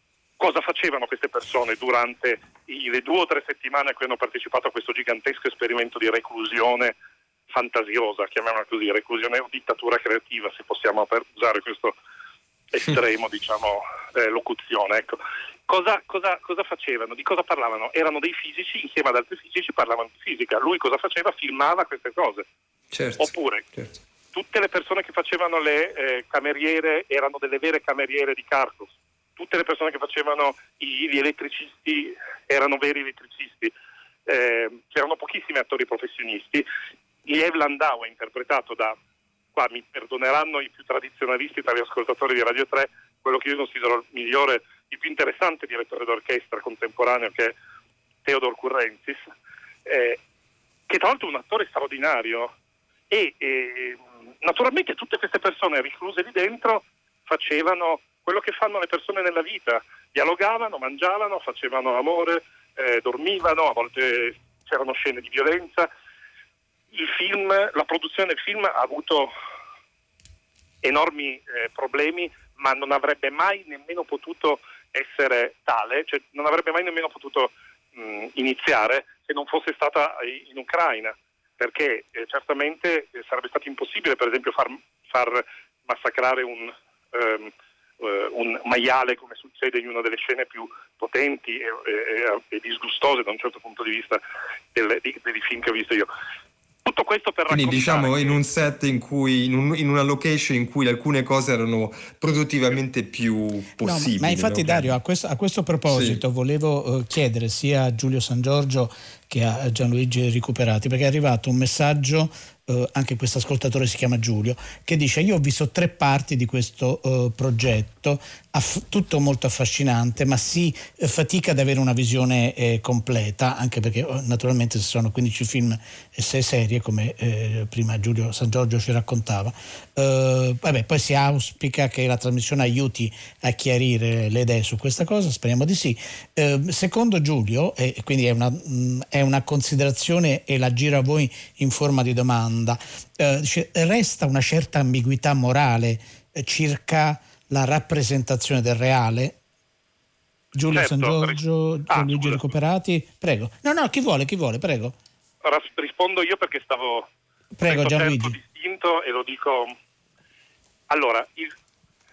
Cosa facevano queste persone durante le due o tre settimane a cui hanno partecipato a questo gigantesco esperimento di reclusione fantasiosa, chiamiamola così, reclusione o dittatura creativa, se possiamo usare questo estremo diciamo, eh, locuzione. Ecco. Cosa, cosa, cosa, facevano? Di cosa parlavano? Erano dei fisici, insieme ad altri fisici parlavano di fisica. Lui cosa faceva? Filmava queste cose. Certo, Oppure certo. tutte le persone che facevano le eh, cameriere erano delle vere cameriere di Kharkov. Tutte le persone che facevano gli, gli elettricisti erano veri elettricisti. Eh, c'erano pochissimi attori professionisti. Liev Landau è interpretato da qua mi perdoneranno i più tradizionalisti tra gli ascoltatori di Radio 3, quello che io considero il migliore, il più interessante direttore d'orchestra contemporaneo che è Theodor Currenzis, eh, che tra l'altro è un attore straordinario e, e naturalmente tutte queste persone recluse lì dentro facevano quello che fanno le persone nella vita, dialogavano, mangiavano, facevano amore, eh, dormivano, a volte c'erano scene di violenza. Il film, la produzione del film ha avuto enormi eh, problemi, ma non avrebbe mai nemmeno potuto essere tale, cioè non avrebbe mai nemmeno potuto mh, iniziare se non fosse stata in Ucraina, perché eh, certamente eh, sarebbe stato impossibile per esempio far, far massacrare un, um, uh, un, maiale come succede in una delle scene più potenti e, e, e disgustose da un certo punto di vista delle, dei film che ho visto io. Tutto questo per Quindi diciamo in un set in cui, in, un, in, una location in cui alcune cose erano produttivamente più possibili. No, ma infatti no? Dario, a questo, a questo proposito sì. volevo uh, chiedere sia a Giulio San Giorgio che a Gianluigi Recuperati, perché è arrivato un messaggio eh, anche questo ascoltatore si chiama Giulio, che dice io ho visto tre parti di questo eh, progetto, aff- tutto molto affascinante, ma si eh, fatica ad avere una visione eh, completa, anche perché oh, naturalmente se sono 15 film e 6 serie, come eh, prima Giulio San Giorgio ci raccontava. Eh, vabbè, poi si auspica che la trasmissione aiuti a chiarire le idee su questa cosa, speriamo di sì. secondo Giulio, e quindi è una, mh, mm, è una considerazione e la giro a voi in forma di domanda, eh, resta una certa ambiguità morale eh, circa la rappresentazione del reale. Giulio Certo, San Giorgio, ah, Luigi. Recuperati, prego. No, no, chi vuole, chi vuole, prego. Rispondo io perché stavo Prego Gianluigi. distinto e lo dico. Allora, il,